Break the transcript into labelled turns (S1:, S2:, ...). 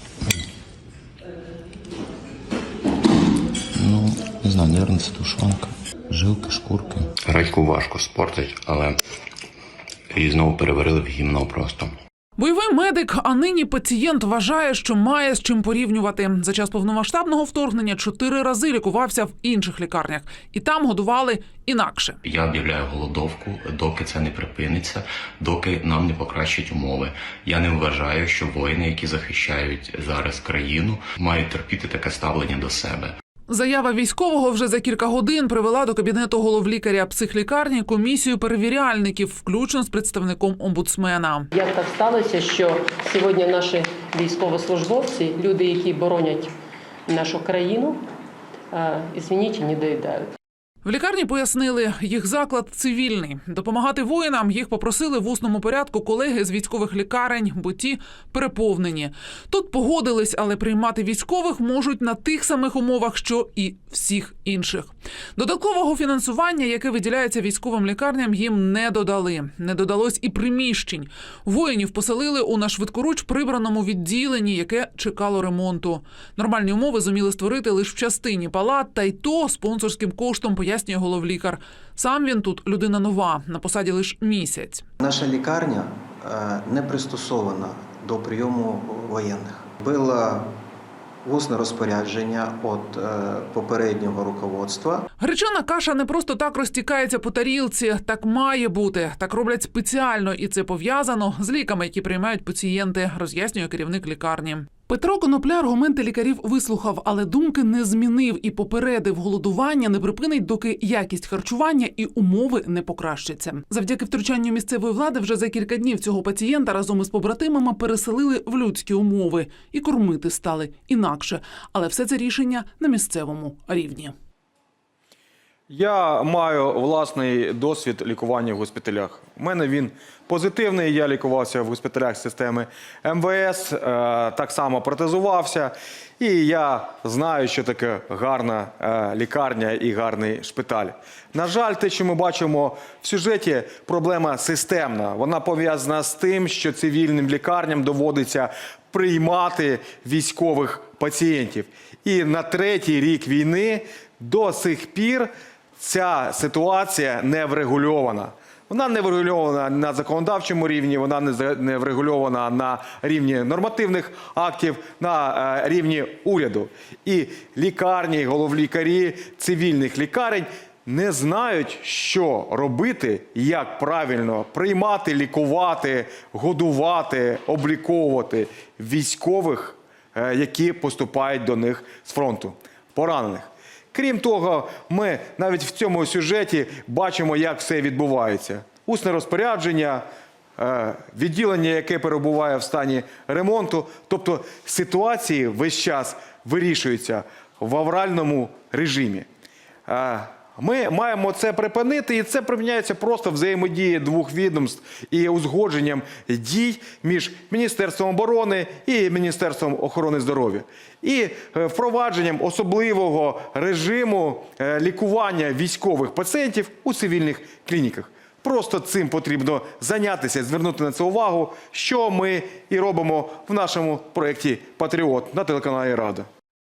S1: Не знаю, це тушонка. Жилки, шкурки. Гречку важко спортить, але її знову переварили в гімно просто.
S2: Бойовий медик, а нині пацієнт вважає, що має з чим порівнювати. За час повномасштабного вторгнення чотири рази лікувався в інших лікарнях, і там годували інакше.
S1: Я об'являю голодовку, доки це не припиниться, доки нам не покращать умови. Я не вважаю, що воїни, які захищають зараз країну, мають терпіти таке ставлення до себе.
S2: Заява військового вже за кілька годин привела до кабінету головлікаря психлікарні комісію перевіряльників, включно з представником омбудсмена.
S3: Як так сталося, що сьогодні наші військовослужбовці, люди, які боронять нашу країну, звініть извините, не доїдають.
S2: В лікарні пояснили, їх заклад цивільний. Допомагати воїнам їх попросили в усному порядку колеги з військових лікарень, бо ті переповнені. Тут погодились, але приймати військових можуть на тих самих умовах, що і всіх інших. Додаткового фінансування, яке виділяється військовим лікарням, їм не додали. Не додалось і приміщень. Воїнів поселили у на швидкоруч прибраному відділенні, яке чекало ремонту. Нормальні умови зуміли створити лише в частині палат, та й то спонсорським коштом пояснює головлікар. Сам він тут людина нова, на посаді лише місяць.
S4: Наша лікарня е, не пристосована до прийому воєнних. Було усне розпорядження від е, попереднього руководства.
S2: Гречана каша не просто так розтікається по тарілці. Так має бути. Так роблять спеціально, і це пов'язано з ліками, які приймають пацієнти, роз'яснює керівник лікарні. Петро Конопля аргументи лікарів вислухав, але думки не змінив і попередив голодування не припинить, доки якість харчування і умови не покращаться. Завдяки втручанню місцевої влади вже за кілька днів цього пацієнта разом із побратимами переселили в людські умови і кормити стали інакше. Але все це рішення на місцевому рівні.
S5: Я маю власний досвід лікування в госпіталях. У мене він позитивний. Я лікувався в госпіталях системи МВС, е, так само протезувався. І я знаю, що таке гарна е, лікарня і гарний шпиталь. На жаль, те, що ми бачимо в сюжеті, проблема системна. Вона пов'язана з тим, що цивільним лікарням доводиться приймати військових пацієнтів. І на третій рік війни до сих пір ця ситуація не врегульована. Вона не врегульована на законодавчому рівні, вона не врегульована на рівні нормативних актів, на е, рівні уряду. І лікарні, головлікарі цивільних лікарень не знають, що робити, як правильно приймати, лікувати, годувати, обліковувати військових, е, які поступають до них з фронту, поранених. Крім того, ми навіть в цьому сюжеті бачимо, як все відбувається. Усне розпорядження, е, відділення, яке перебуває в стані ремонту. Тобто ситуації весь час вирішуються в авральному режимі. Ми маємо це припинити, і це приміняється просто взаємодії двох відомств і узгодженням дій між Міністерством оборони і Міністерством охорони здоров'я, і е, впровадженням особливого режиму е, лікування військових пацієнтів у цивільних клініках. Просто цим потрібно зайнятися, звернути на це увагу, що ми і робимо в нашому проєкті Патріот на телеканалі Рада.